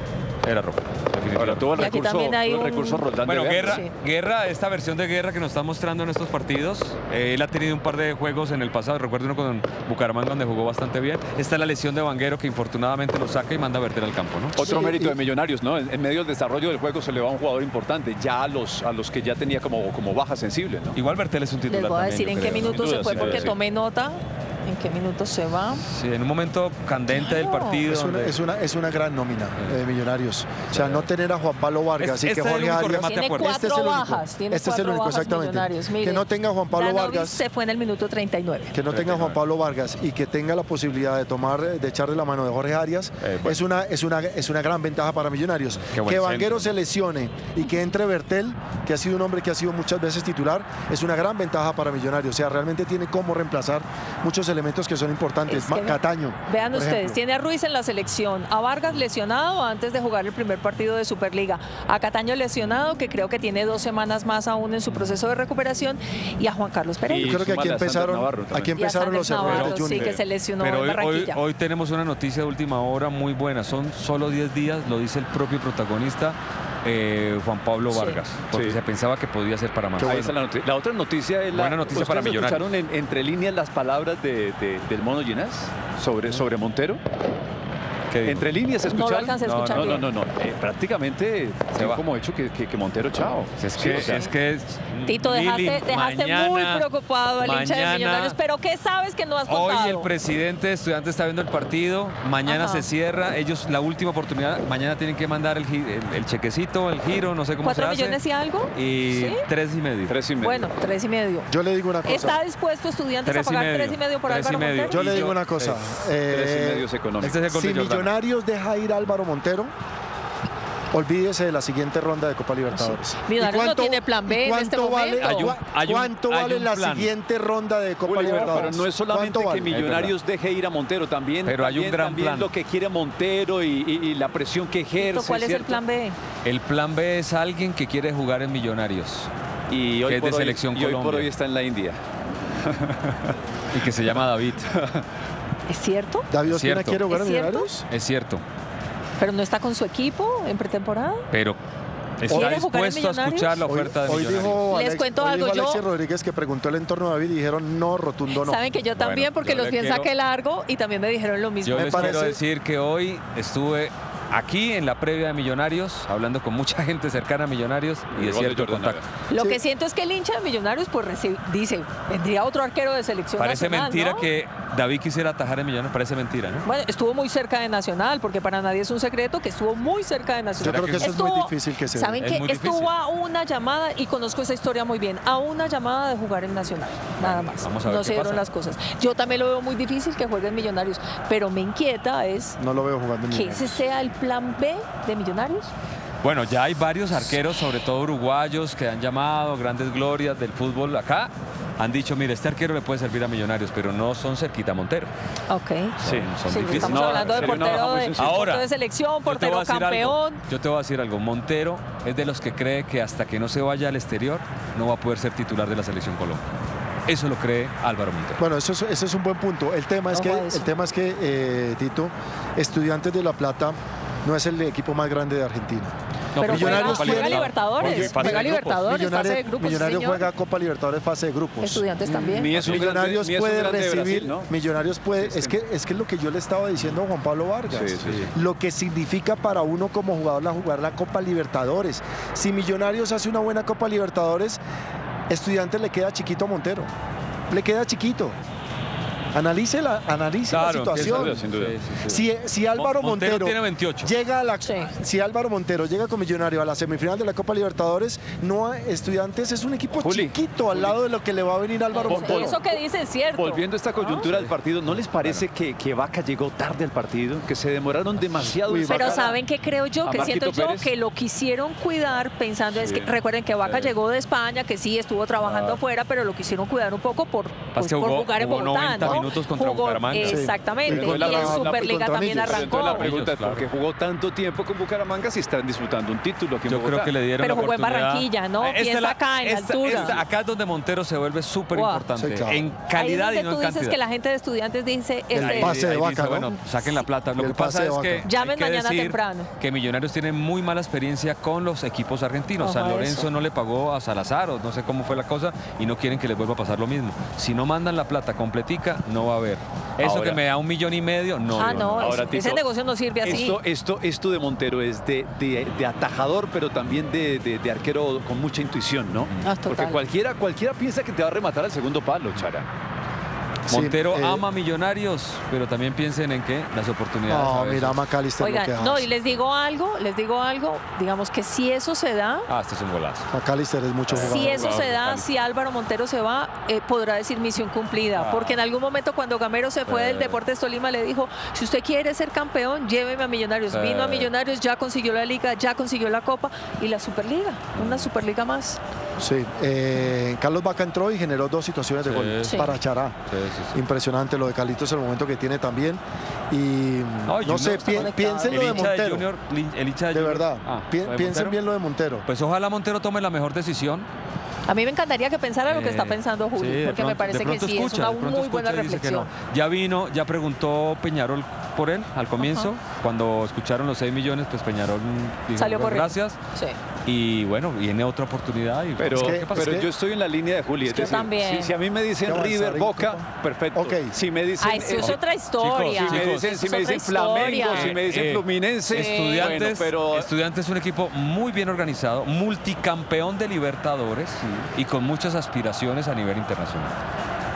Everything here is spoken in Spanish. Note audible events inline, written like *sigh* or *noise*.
Era roja. Ahora tuvo el Y aquí recurso, un- recurso Roldán de Bueno. Guerra, Sí. Guerra, esta versión de Guerra que nos está mostrando en estos partidos, eh, él ha tenido un par de juegos en el pasado, recuerdo uno con Bucaramanga donde jugó bastante bien. Esta es la lesión de Vanguero que infortunadamente lo saca y manda a verter al campo, ¿no? Otro Sí, mérito y- de Millonarios, ¿no? En, en medio del desarrollo del juego se le va a un jugador importante, ya a los, a los que ya tenía como, como baja sensible, ¿no? Igual Bertel es un titular Les voy a también, decir en qué creo, ¿no? minuto Sin se fue porque sí. tomé nota. ¿En qué minuto se va? Sí, en un momento candente del partido. Es una, donde- es, una, es una gran nómina de Millonarios. O sea, no tener a Juan Pablo Vargas Es- y que este Jorge Arias. Tiene puerta. Este es cuatro el único. bajas. Tiene Este es el cuatro único, exactamente. Millonarios. Que no tenga Juan Pablo Danovic Vargas. se fue en el minuto 39. que no tenga Juan Pablo Vargas y que tenga la posibilidad de tomar, de echarle la mano de Jorge Arias, Eh, bueno. es, una, es, una, es una gran ventaja para Millonarios. Que Vanguero se lesione y que entre Bertel, que ha sido un hombre que ha sido muchas veces titular, es una gran ventaja para Millonarios. O sea, realmente tiene cómo reemplazar muchos elementos que son importantes. Es que Cataño. Vean ustedes, ejemplo. tiene a Ruiz en la selección, a Vargas lesionado antes de jugar el primer partido de Superliga, a Cataño lesionado, que creo que tiene dos semanas más aún en su proceso de recuperación, y a Juan Carlos Pereira. Yo creo que aquí empezaron, aquí empezaron los errores Navarro, de sí, que se lesionó Pero en hoy, hoy, Barranquilla. hoy tenemos una noticia de última hora muy buena. Son solo 10 días, lo dice el propio protagonista. Eh, Juan Pablo Sí. Vargas, porque Sí. se pensaba que podía ser para más. Ahí está la otra noticia es la. Buena noticia para ¿Ustedes Millonarios. escucharon en- entre líneas las palabras de, de- del mono Ginás sobre, sobre Montero? Entre líneas No lo escucharon. alcancé a escuchar no, no, bien. no, no. Eh, prácticamente Se va. como hecho que, que- que Montero chao. Es Sí, que, o sea, es que Tito, dejaste, Lili, dejaste muy mañana- preocupado al hincha de mañana- Millonarios, pero ¿qué sabes que no has Hoy contado? el presidente de estudiantes está viendo el partido, mañana Ajá. se cierra, ellos la última oportunidad, mañana tienen que mandar el, gi- el- el chequecito, el giro, no sé cómo ¿Cuatro se hace. millones y algo? Y ¿Sí? tres y medio. tres y medio. Bueno, tres y medio. Yo le digo una cosa. ¿Está dispuesto estudiantes Tres a y pagar medio. tres y medio por Tres y Álvaro medio. Montero? Yo le digo una cosa. sí. tres y eh, medio es económico. Este es el si. Millonarios deja ir a Álvaro Montero, olvídese de la siguiente ronda de Copa Libertadores. Millonarios ¿Y no tiene plan B en este cuánto vale, momento? Hay un- cua- hay un- ¿Cuánto hay vale un la plan. siguiente ronda de Copa Libertadores? pero no es solamente ¿Cuánto que vale? Millonarios deje ir a Montero, también, Pero hay un también- gran también plan. lo que quiere Montero y, y- y la presión que ejerce. ¿Cuál es el plan B? El plan B es alguien que quiere jugar en Millonarios Y hoy, Que es de hoy- selección y hoy por hoy está en la India. *laughs* y que se llama David. *laughs* ¿Es cierto? ¿David Es Ospina cierto. quiere jugar ¿Es en cierto? Millonarios? Es cierto, ¿Pero no está con su equipo en pretemporada? pero está ¿Quiere jugar en dispuesto a escuchar la Hoy, oferta de hoy Millonarios. dijo, Les Alex- cuento hoy algo, dijo yo- Alexis Rodríguez que preguntó el entorno de David y dijeron no, rotundo no. *laughs* Saben que yo también, Bueno, porque yo los vi en quiero- saque largo y también me dijeron lo mismo. Yo Me les quiero parece- decir que hoy estuve aquí en la previa de Millonarios, hablando con mucha gente cercana a Millonarios y de cierto el Jordan contacto. Lo Sí. que siento es que el hincha de Millonarios pues recibe- dice, vendría otro arquero de selección Parece nacional, mentira ¿no? que David quisiera atajar en Millonarios, parece mentira, ¿no? Bueno, estuvo muy cerca de Nacional, porque para nadie es un secreto que estuvo muy cerca de Yo Nacional. creo que eso es muy Estuvo- difícil que se. ¿Saben Es que Estuvo a una llamada, y conozco esa historia muy bien, a una llamada de jugar en Nacional, nada más. vamos a ver no se dieron las cosas. Yo también lo veo muy difícil que jueguen Millonarios, pero me inquieta es No lo veo jugando en que Millonarios. ese sea el plan B de Millonarios. Bueno, ya hay varios arqueros, sobre todo uruguayos, que han llamado grandes glorias del fútbol acá. Han dicho, mire, este arquero le puede servir a Millonarios, pero no son cerquita a Montero. Ok. Sí, son Sí, difíciles. estamos No, hablando de portero de. Ahora, portero de selección, portero algo, campeón. Yo te voy a decir algo. Montero es de los que cree que hasta que no se vaya al exterior no va a poder ser titular de la selección Colombia. Eso lo cree Álvaro Montero. Bueno, eso es, ese es un buen punto. El tema es Ojo que, el tema es que eh, Tito, Estudiantes de La Plata no es el equipo más grande de Argentina. No, pero Millonarios juega, juega Libertadores, juega fase de Libertadores, fase de grupos, Millonarios señor. juega Copa Libertadores fase de grupos. Estudiantes también. Ni es un grande- Millonarios ni es un puede recibir, Brasil, ¿no? Millonarios puede, Sí, es que es que lo que yo le estaba diciendo a Juan Pablo Vargas, Sí, sí, sí. lo que significa para uno como jugador la jugar la Copa Libertadores. Si Millonarios hace una buena Copa Libertadores, Estudiantes le queda chiquito a Montero, le queda chiquito. Analice la, analice la Claro, empieza- situación. sin duda. Sí, sí, sí. Si, si Álvaro Mon- Montero Montero, tiene 28. llega a la Sí. si Álvaro Montero llega con Millonario a la semifinal de la Copa Libertadores, no Estudiantes es un equipo Juli, chiquito al lado de lo que le va a venir Álvaro Vol- Montero. Eso que dice es cierto. Volviendo a esta coyuntura del partido, ¿no les parece que, que Vaca llegó tarde al partido? Que se demoraron demasiado Uy, Pero saben que creo yo, que siento yo Pérez? que lo quisieron cuidar pensando es que recuerden que Vaca Sí. llegó de España, que sí estuvo trabajando Ah. afuera, pero lo quisieron cuidar un poco por, pues, que por jugó- jugar en jugó Bogotá, 90 ¿no? minutos contra Jugó- Bucaramanga. Sí. Exactamente. Pero Y la- en la- Superliga también arrancó. entonces la pregunta es, Ellos, ¿por qué claro. jugó tanto tiempo con Bucaramanga si están disputando un título aquí en Yo Bogotá? creo que le dieron Pero la jugó en. Barranquilla, ¿no? Esta es Piensa acá, en esta- altura. esta- acá es donde Montero se vuelve súper Sí, importante. claro. En Ahí es calidad y no tú en dices cantidad. que la gente de estudiantes dice El pase de Vaca, ¿no? Bueno, saquen la plata. Lo que pasa es que. Llamen mañana temprano. Que Millonarios tiene muy mala experiencia con los equipos argentinos. San Lorenzo no le pagó a Salazar o no sé cómo fue la cosa y no quieren que les vuelva a pasar lo mismo. Si no mandan la plata completica, no va a haber. Eso Ahora- que me da un millón y medio, no. Ah, no, Ahora, ese- Tito, ese negocio no sirve así. Esto, esto, esto de Montero es de, de- de atajador, pero también de, de- de arquero con mucha intuición, ¿no? Ah, Porque cualquiera, cualquiera piensa que te va a rematar al segundo palo, Chara. Sí, Montero eh, ama Millonarios, pero también piensen en que las oportunidades. a No, veces- mira Macalister lo que Oigan, no, hace. y les digo algo, les digo algo, digamos que si eso se da, Ah, este es un golazo. Macalister es mucho jugador. Si eso se da, si Álvaro Montero se va, eh, podrá decir misión cumplida. Ah. Porque en algún momento cuando Gamero se fue Eh. del Deportes Tolima le dijo, si usted quiere ser campeón, lléveme a Millonarios. Eh. Vino a Millonarios, ya consiguió la Liga, ya consiguió la Copa y la Superliga, una Superliga más. Sí, eh, Carlos Vaca entró y generó dos situaciones de Sí. gol Sí. para Chará. Sí, sí, sí. Impresionante lo de Carlitos, el momento que tiene también. Y No, sé, pi- piensen lo de Montero. Junior, el hincha de verdad, Ah, pi- ¿lo de piensen Montero? bien lo de Montero. Pues ojalá Montero tome la mejor decisión. A mí me encantaría que pensara lo que está Eh, pensando Julio, porque me parece que sí, es una muy buena reflexión. no. Ya vino, ya preguntó Peñarol por él al comienzo. Cuando escucharon los 6 millones, pues Peñarol dijo, Salió "Bueno, corriendo. gracias. Sí. Y bueno, viene otra oportunidad. Y Pero, Es que- ¿qué pasa? pero es que- yo estoy en la línea de Juli. Es decir. Si, si a mí me dicen River, Boca, perfecto. Si me dicen, Ay, eso es eh, otra historia. si me dicen, si me Flamengo, si me dicen Eh, Fluminense, Estudiantes, bueno, pero Estudiantes es un equipo muy bien organizado, multicampeón de Libertadores y con muchas aspiraciones a nivel internacional.